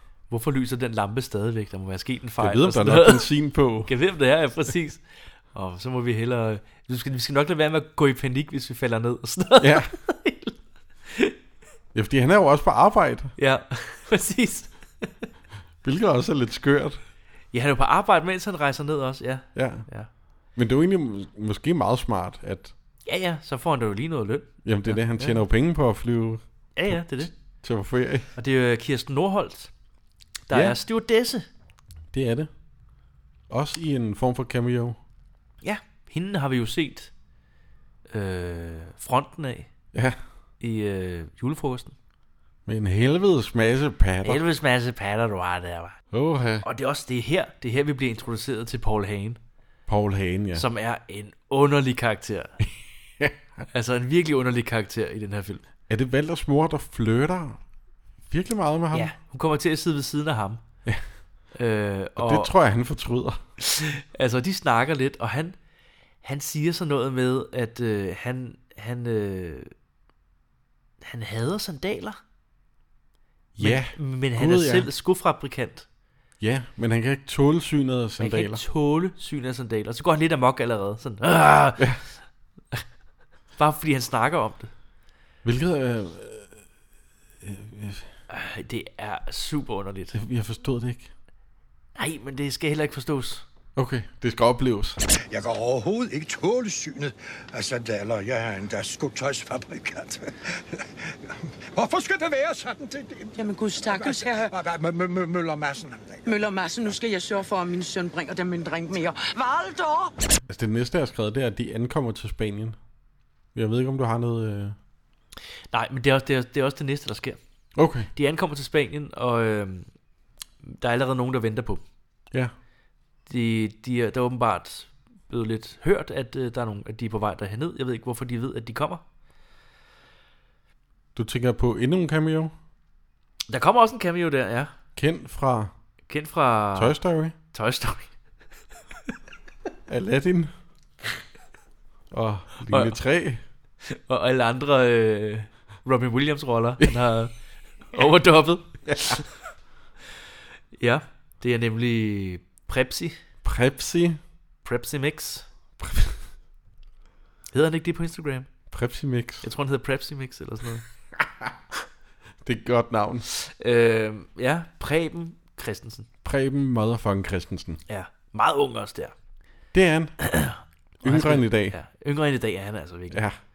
hvorfor lyser den lampe stadigvæk? Der må være sket en jeg fejl. ved, om og der er sådan nok altså noget. benzin på. Kan vi vide, om det her er præcis? Og så må vi hellere... Vi skal, vi skal nok lade være med at gå i panik, hvis vi falder ned og sådan noget. Ja. Ja, fordi han er jo også på arbejde, Ja, præcis. hvilket også er lidt skørt. Ja, han er jo på arbejde, mens han rejser ned også, ja. Ja. Ja, Men det er jo egentlig mås- måske meget smart, at ja, ja så får han da jo lige noget løn. jamen, det er det, han tjener jo penge på at flyve Ja, ja, det er det. til på ferie. Og det er jo øh, Kirsten Nordholt, der Ja. ja. er stewardesse. Det er det. Også i en form for cameo. Ja, hende har vi jo set øh, fronten af Ja, i øh, julefrokosten. med en helvedes masse patter. Elvis masse patter, du har der, var. Åh, Og det er også det er her, det er her, vi bliver introduceret til Paul Hagen. Paul Hagen, ja. ja. som er en underlig karakter. altså en virkelig underlig karakter i den her film. Er det Valders mor, der flytter virkelig meget med ham? Ja, hun kommer til at sidde ved siden af ham. Ja. Øh, og, Det tror jeg, han fortryder. altså, de snakker lidt, og han, han siger sådan noget med, at øh, han, han, øh, han hader sandaler, Ja, men han Gud, er ja. selv skofabrikant. ja, men han kan ikke tåle synet af Han kan ikke sandaler. tåle syn af sandaler. Så går han lidt amok allerede. Sådan, "Ah!" Bare fordi han snakker om det. Hvilket, øh, Ej, Det er super underligt. jeg forstod det ikke. Nej, men det skal heller ikke forstås. Okay, det skal opleves. Jeg kan overhovedet ikke tåle synet af sandaler. Jeg er endda skotøjsfabrikant. Hvorfor skal det være sådan? Det, det, Jamen, gud Altså- stakkels herre Hvad- hvad- hvad- Møller Madsen. Møller Madsen, nu skal jeg sørge for, at min søn bringer dem en drink mere. Valdor! Altså det næste, jeg har skrevet, det er, at de ankommer til Spanien. Jeg ved ikke, om du har noget... Øh... Nej, men det er, også, det, er, det er også det næste, der sker. Okay, De ankommer til Spanien, og øh, der er allerede nogen, der venter på dem. ja. De, de er, der er åbenbart blevet lidt hørt, at, øh, der er nogen, at de er på vej derhened. Jeg ved ikke, hvorfor de ved, at de kommer. Du tænker på endnu en cameo. Der kommer også en cameo der, ja. Kendt fra Kendt fra Toy Story, Toy Story. Aladdin og Line 3. Og alle andre øh, Robin Williams-roller, han har overdoppet. ja. ja, det er nemlig Prepsi. Prepsi. Prepsi Mix. Hedder han ikke det på Instagram? Prepsi Mix. Jeg tror, han hedder Prepsi Mix eller sådan noget. Det er et godt navn. Øh, ja, Preben Christensen. Preben Motherfucking Christensen. Ja, meget ung også der. Det er han. Yngre end i dag. Ja, yngre end i dag er han altså virkelig. Ja. Ja.